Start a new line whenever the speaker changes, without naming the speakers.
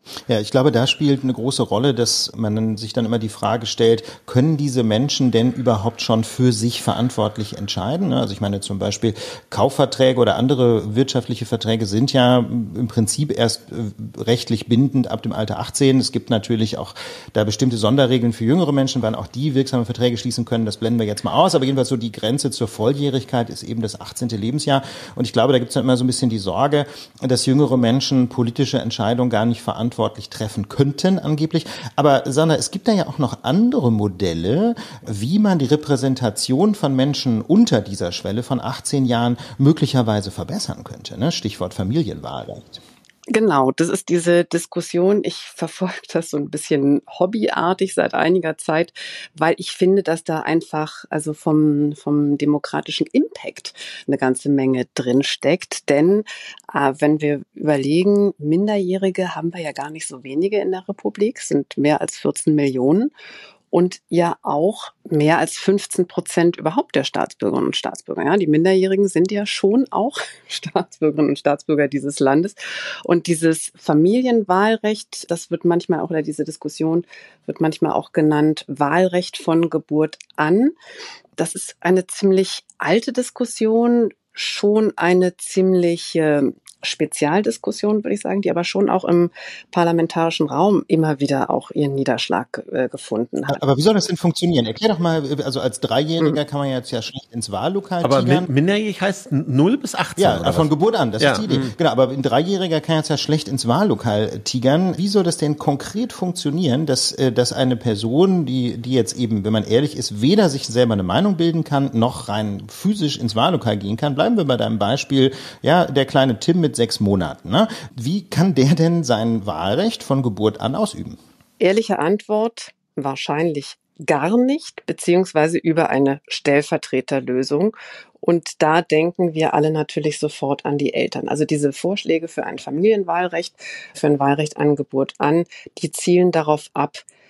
Ja, ich glaube, da spielt eine große Rolle, dass man sich dann immer die Frage stellt, können diese Menschen denn überhaupt schon für sich verantwortlich entscheiden? Also ich meine zum Beispiel Kaufverträge oder andere wirtschaftliche Verträge sind ja im Prinzip erst äh, rechtlich bindend ab dem Alter 18. Es gibt natürlich auch da bestimmte Sonderregeln für jüngere Menschen, wann auch die wirksame Verträge schließen können. Das blenden wir jetzt mal aus. Aber jedenfalls so die Grenze zur Volljährigkeit ist eben das 18. Leben Lebensjahr. Und ich glaube, da gibt es dann immer so ein bisschen die Sorge, dass jüngere Menschen politische Entscheidungen gar nicht verantwortlich treffen könnten, angeblich. Aber Sandra, es gibt da ja auch noch andere Modelle, wie man die Repräsentation von Menschen unter dieser Schwelle von 18 Jahren möglicherweise verbessern könnte. Ne? Stichwort Familienwahlrecht.
Genau, das ist diese Diskussion. Ich verfolge das so ein bisschen hobbyartig seit einiger Zeit, weil ich finde, dass da einfach also vom, vom demokratischen Impact eine ganze Menge drin steckt. Denn äh, wenn wir überlegen, Minderjährige haben wir ja gar nicht so wenige in der Republik, sind mehr als 14 Millionen und ja auch mehr als 15 Prozent überhaupt der Staatsbürgerinnen und Staatsbürger. Ja, die Minderjährigen sind ja schon auch Staatsbürgerinnen und Staatsbürger dieses Landes. Und dieses Familienwahlrecht, das wird manchmal auch, oder diese Diskussion wird manchmal auch genannt, Wahlrecht von Geburt an. Das ist eine ziemlich alte Diskussion, schon eine ziemlich Spezialdiskussion, würde ich sagen, die aber schon auch im parlamentarischen Raum immer wieder auch ihren Niederschlag äh, gefunden hat.
Aber wie soll das denn funktionieren? Erklär doch mal, also als Dreijähriger mhm. kann man jetzt ja schlecht ins Wahllokal
Aber tigern. minderjährig heißt 0 bis 18?
Ja, von was? Geburt an, das ja. ist die Idee. Mhm. Genau, aber ein Dreijähriger kann jetzt ja schlecht ins Wahllokal tigern. Wie soll das denn konkret funktionieren, dass, äh, dass eine Person, die, die jetzt eben, wenn man ehrlich ist, weder sich selber eine Meinung bilden kann, noch rein physisch ins Wahllokal gehen kann? Bleiben wir bei deinem Beispiel, ja, der kleine Tim mit mit sechs Monaten. Ne? Wie kann der denn sein Wahlrecht von Geburt an ausüben?
Ehrliche Antwort, wahrscheinlich gar nicht, beziehungsweise über eine Stellvertreterlösung. Und da denken wir alle natürlich sofort an die Eltern. Also diese Vorschläge für ein Familienwahlrecht, für ein Wahlrecht an Geburt an, die zielen darauf ab,